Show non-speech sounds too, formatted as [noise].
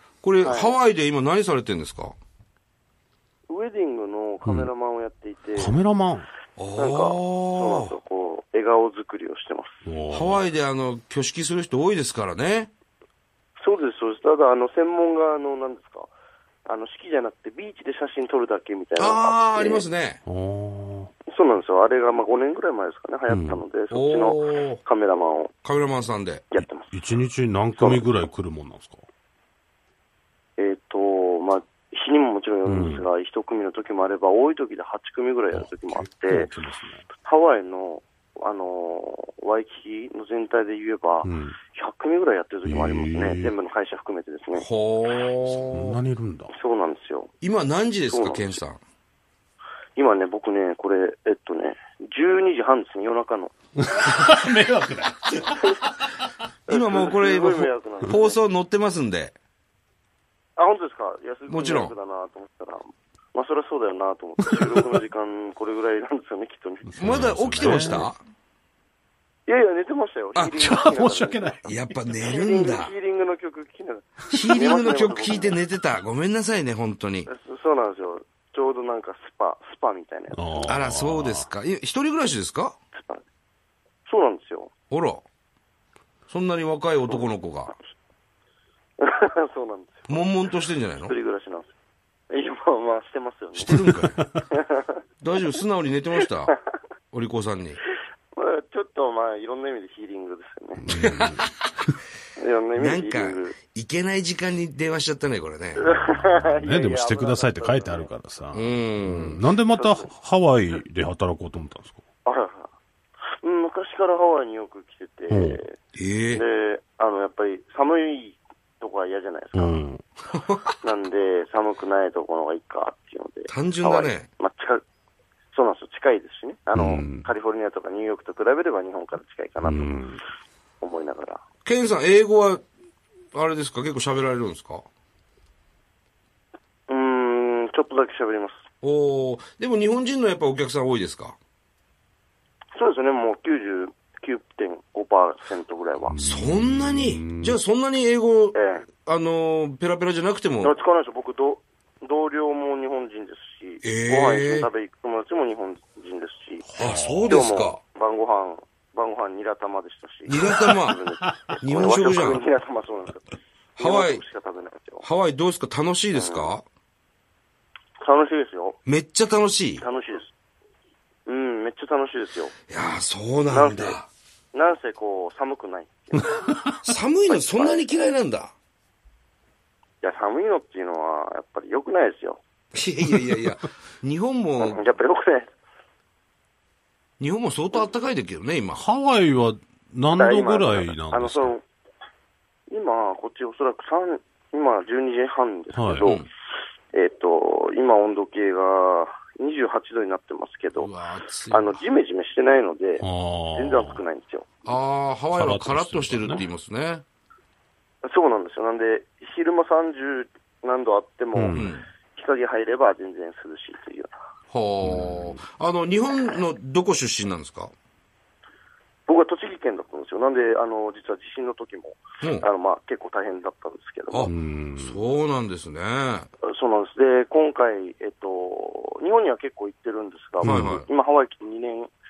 これ、ハワイで今何されてんですかウェディングのカメラマンをやっていて、カメラマン。ああなんか、そうなー。んですよ、こう、笑顔作りをしてます。ハワイであの、挙式する人多いですからね。そうです、そうです。ただ、あの、専門が、あの、なんですか、あの、式じゃなくて、ビーチで写真撮るだけみたいなのがああ、ありますね。ね。あーそうなんですよ。あれが、まあ、5年ぐらい前ですかね、流行ったので、そっちおのーカメラマンをカメラマンさんで。やってます。一日に何組ぐらい来るもんなんですかえっ、と、まあ、日にももちろんよるんですが、一組の時もあれば、多い時で8組ぐらいやる時もあっ結て、構来ますね。ハワイの、あのーワイキキの全体で言えば、うん。 100組ぐらいやってる時もありますへね。ー全部の会社含めてですね。こんほー。なにいるんだ。そうなんですよ。今何時ですそうか、なんケでンすさん。今ね、僕ね、これ、えっとね、 12時半ですね、夜中の。迷惑だ。今もうこれ、すごい迷惑なんです放送載ってますんで。あ、本当ですか安もちろんだなと思ったら、まあ、そりゃそうだよなと思って、収録の時間、これぐらいなんですよね、きっとね。まだ起きてましたいやいや、寝てましたよ。あヒーリング。ちょっと申し訳ないい。やっぱ寝ヒーるリンんグだヒ。ーリングの曲聴きながら。ヒーリングの曲聴いて寝てた。ごめんなさいね、本当に。そうなんですよ。ちょうどなんかスパ、スパみたいなやつ。あら、そうですか。い一人暮らしですかそうなんですよ。 [laughs] ほら。そんなに若い男の子が、そうなんですよ。悶々としてんじゃないの一人暮らしなんですよ。いや、まあまあ、してますよね。してる [laughs] んかい。大丈夫素直に寝てましたお利口さ [laughs] んに。まあ、ちょっとまあ、いろんな意味でヒーリングですよね。い [laughs] ろんな意な味んでヒーかリング。、いけない時間に電話しちゃったね、これね。ね、でもしてくださいって書いてあるからさ。うん。なんでまたハワイで働こうと思ったんですかあらら。うん昔からハワイによく来てて、うんええで、あの、やっぱり寒いとこは嫌じゃないですか。うん。なんで、寒くないところがいいかっていうので。単純だねハワイ。まあ、近くそうなんですよ。近いですしね。あの、うんカリフォルニアとかニューヨークと比べれば日本から近いかなうとん。思いながら。ケンさん、英語は、あれですか結構喋られるんですかうーん、ちょっとだけ喋ります。おお、でも日本人のやっぱお客さん多いですかそうですね、もう99.5%ぐらいは。そんなにじゃあそんなに英語え、え。あのーペラペラじゃなくてもだから、使わないでしょ、僕ど、同僚も日本人ですし、ええご飯一緒に食べ行く友達も日本人ですし、あ、そうですか。今日も晩ご飯晩ご飯ニラ玉でしたし、ニラ [laughs] 玉。日本食じゃん和食ニラ玉そうなんですよ。ハワイ日本食しか食べないですよ。ハワイどうですか楽しいですか、楽しいですよ。めっちゃ楽しい。い楽しいです。うん、めっちゃ楽しいですよ。やー、そうなんなんだ。なんせこう、寒くないっていう。い寒いのそんなに嫌いなん [laughs] だ。や、寒いのっていうのは、やっぱり良くないですよ。いやいやいやいや、日本も、やっぱ良くないです。日本も相当暖かいだけどね、今。ハワイは何だから度ぐ今らいなあんでの、すそかの、今、こっちおそらく三今12時半ですけど、はいうんえっ、と、今温度計が28度になってますけどう、わー、暑い。あの、ジメジメしてないので、あ全然暑くないんですよ。あー、ハワイはカカララッッととししててるるって言いますね。そうなんですよ。なんで、昼間30何度あっても、うんうん。日陰入れば全然涼しいというようはあ。な。あの、日本のどこ出身なんですか僕は栃木県だったんですよ。なんで、あの、実は地震の時も、うんあの、まあ、結構大変だったんですけどあうも、ん。そうなんですね。そうなんです。で、今回、えっと、日本には結構行ってるんですが、はいはい今、ハワイ来て2年、